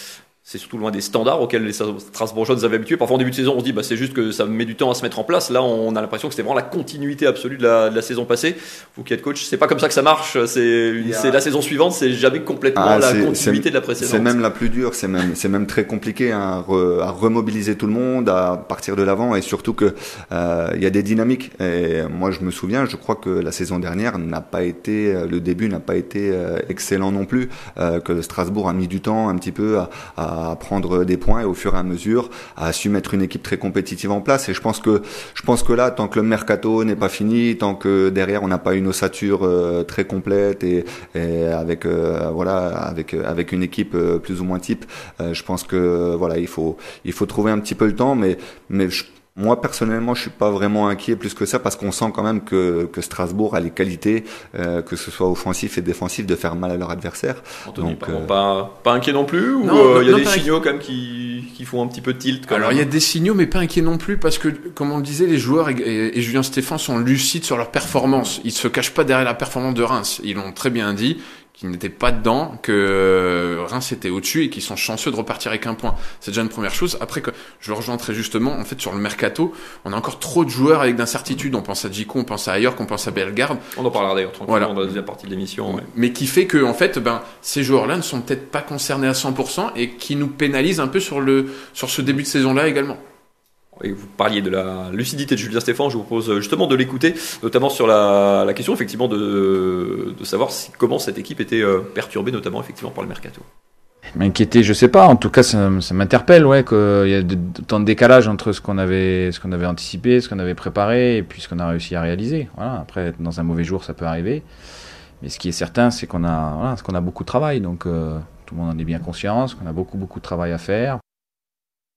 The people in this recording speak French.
c'est surtout loin des standards auxquels les Strasbourgeois nous avaient habitués. Parfois en début de saison, on se dit bah, c'est juste que ça met du temps à se mettre en place. Là, on a l'impression que c'était vraiment la continuité absolue de la, de la, saison passée. Vous qui êtes coach, c'est pas comme ça que ça marche. C'est la saison suivante, c'est jamais complètement ah, la continuité de la précédente. C'est même la plus dure. C'est même c'est même très compliqué hein, à remobiliser tout le monde, à partir de l'avant et surtout que euh, il y a des dynamiques. Et moi, je me souviens, je crois que la saison dernière n'a pas été le début n'a pas été euh, excellent non plus. Euh, que Strasbourg a mis du temps un petit peu à, à à prendre des points et au fur et à mesure à su mettre une équipe très compétitive en place. Et je pense que je pense que là, tant que le mercato n'est pas fini, tant que derrière on n'a pas une ossature euh, très complète et, avec euh, voilà avec avec une équipe euh, plus ou moins type, je pense que voilà il faut il faut trouver un petit peu le temps, mais mais je moi personnellement, je suis pas vraiment inquiet plus que ça parce qu'on sent quand même que, que Strasbourg a les qualités, euh, que ce soit offensif et défensif, de faire mal à leur adversaire. Donc euh, pas, pas inquiet non plus ou euh, il y a des signaux quand même qui, qui font un petit peu tilt. Alors il y a des signaux, mais pas inquiet non plus parce que, comme on le disait, les joueurs et, Julien Stéphane sont lucides sur leur performance. Ils se cachent pas derrière la performance de Reims. Ils l'ont très bien dit qui n'étaient pas dedans, que euh, Reims était au-dessus et qui sont chanceux de repartir avec un point. C'est déjà une première chose. Après, que je le rejoins très justement, en fait, sur le mercato, on a encore trop de joueurs avec d'incertitudes. On pense à Djikou, on pense à ailleurs, qu'on pense à Bellegarde. On en parlera d'ailleurs tranquillement dans la deuxième partie de l'émission. Mais qui fait que, en fait, ben, ces joueurs-là ne sont peut-être pas concernés à 100% et qui nous pénalisent un peu sur le, sur ce début de saison-là également. Et vous parliez de la lucidité de Julien Stéphane, je vous propose justement de l'écouter, notamment sur la, la, question effectivement de, de savoir si, comment cette équipe était euh, perturbée, notamment effectivement par le mercato. M'inquiéter, je sais pas. En tout cas, ça, ça m'interpelle, ouais, qu'il y a de, tant de décalage entre ce qu'on avait, ce qu'on avait anticipé, ce qu'on avait préparé, et puis ce qu'on a réussi à réaliser. Voilà. Après, dans un mauvais jour, ça peut arriver. Mais ce qui est certain, c'est qu'on a, voilà, qu'on a beaucoup de travail. Donc, euh, tout le monde en est bien conscient, qu'on a beaucoup, beaucoup de travail à faire.